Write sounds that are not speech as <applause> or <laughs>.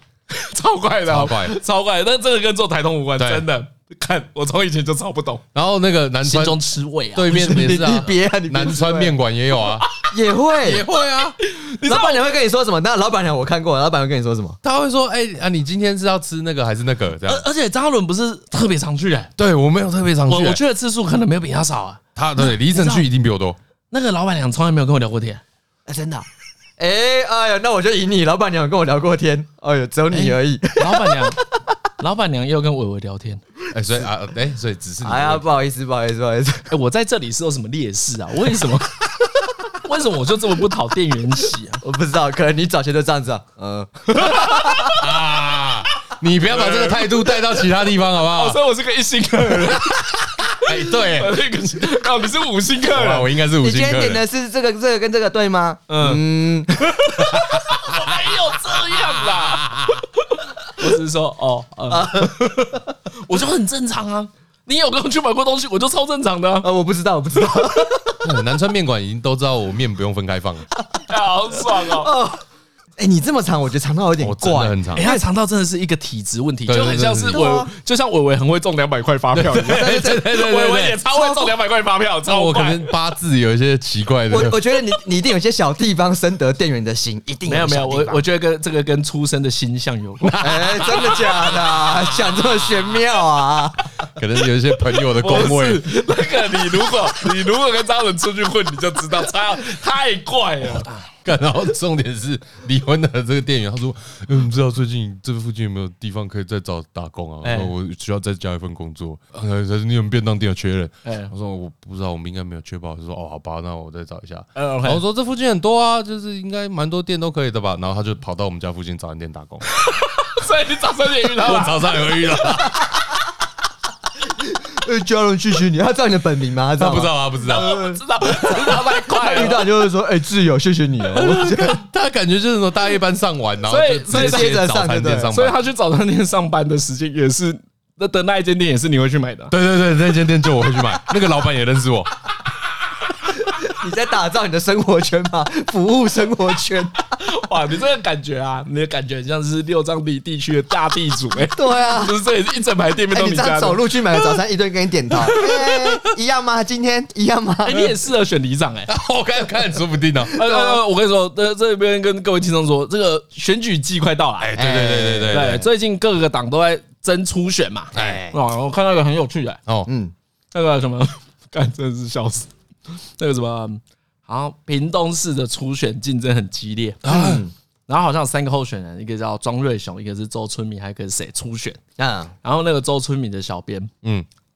超怪的，啊超怪超怪的。但这个跟做台通无关，对真的。看，我从以前就超不懂，然后那个南心川中吃味啊。对面也你是啊你，别啊，你别南川面馆也有啊，也也会，会啊，你知老道板娘会跟你说什么？那老板娘我看过，老板娘跟你说什么？他会说，哎啊，你今天是要吃那个还是那个？这而样，而且张嘉伦不是特别常去哎、对我没有特别常我去我欸，去的次数可能没有比他少啊。他对李晨去一定比我多，那个老板娘从来没有跟我聊过天，哎，真的啊？ <laughs> 哎，哎呀，那我就赢你。老板娘有跟我聊过天，哎呦，只有你而已。老板娘，老板娘又跟伟伟聊天。哎，所以啊，哎，所以只是你的哎呀，问题，不好意思，不好意思，不好意思。哎、我在这里是有什么劣势啊？为什么？ <laughs> 为什么我就这么不讨店员喜 <laughs> 啊？我不知道，可能你早前就这样子啊。嗯， <laughs> 你不要把这个态度带到其他地方好不好？以我是个一星客人，啊哎，对，那个是哦，你是五星客啊好吧我应该是五你星今天客点人的，是这个、这个跟这个对吗？嗯，没有这样啦。 <laughs> 我只是说，哦，嗯， <laughs> 我就很正常啊。你有跟我去买过东西，我就超正常的、啊，呃，我不知道，我不知道。 <laughs> 嗯南川面馆已经都知道我面不用分 <laughs> 开放了，好爽哦。哎，你这么长，我觉得长到有点哦我真的怪。很长哎、。他肠道真的是一个体质问题，对就很像是啊对对对对伟，就像伟伟很会中两百块发票一样， <laughs> 对对对对伟伟也超会中两百块发票，那超我可快。能八字有一些奇怪的我，我觉得你你一定有些小地方深得店员的心，一定没有没有，小地我方我觉得跟这个跟出生的星象有 <laughs> 关。 <laughs> 哎，真的假的啊？想这么玄妙啊？可能有一些朋友的不工位是。那个，你如果你如果跟张伦出去混，你就知道他太怪了。干然后重点是离婚的这个店员，他说：“ <laughs> 嗯，不知道最近这附近有没有地方可以再找打工啊？哎然后我需要再加一份工作。呃还是你们便当店有缺人？”哎他说：“我不知道，我们应该没有缺吧？”就说：“哦，好吧，那我再找一下。”嗯，OK 然后我说：“这附近很多啊，就是应该蛮多店都可以的吧？”然后他就跑到我们家附近早餐店打工。所以你早上也遇到我了，早上有遇到，呃，家人拒绝你，他知道你的本名吗？他不吗。知道，他不知道。知道知道太快遇了。到就会说：“哎，挚友，谢谢你哦。他感觉就是说大夜班上完，然后所以就所以直接接着上早对餐店不对上 <laughs> 班。所以他去早餐店上班的时间也是那的那一间店也是你会去买的。啊对对对，那间店就我会去买，那个老板也认识我。你在打造你的生活圈嘛，服务生活圈。 <laughs> 哇，你这个感觉啊，你的感觉很像是六张犁地区的大地主哎、对啊， <laughs> 就是这里一整排店面哎、都你这家样的走。路去买个早餐，一顿给你点头，哎一样吗？今天一样吗？哎、你也适合选 <laughs> 里长哎、我看看，说不定呢。啊呃呃，我跟你说，呃，这边跟各位听众说，这个选举季快到了，哎，对对对对对，对对，最近各个党都在争初选嘛。哎，哦，我看到一个很有趣的、哦，嗯，那个什么， <laughs> 干真的是笑死。那个什么，好像屏东市的初选竞争很激烈，然后好像有三个候选人，一个叫庄瑞雄，一个是周春明，还有一个是谁初选。嗯，然后那个周春明的小编嗯，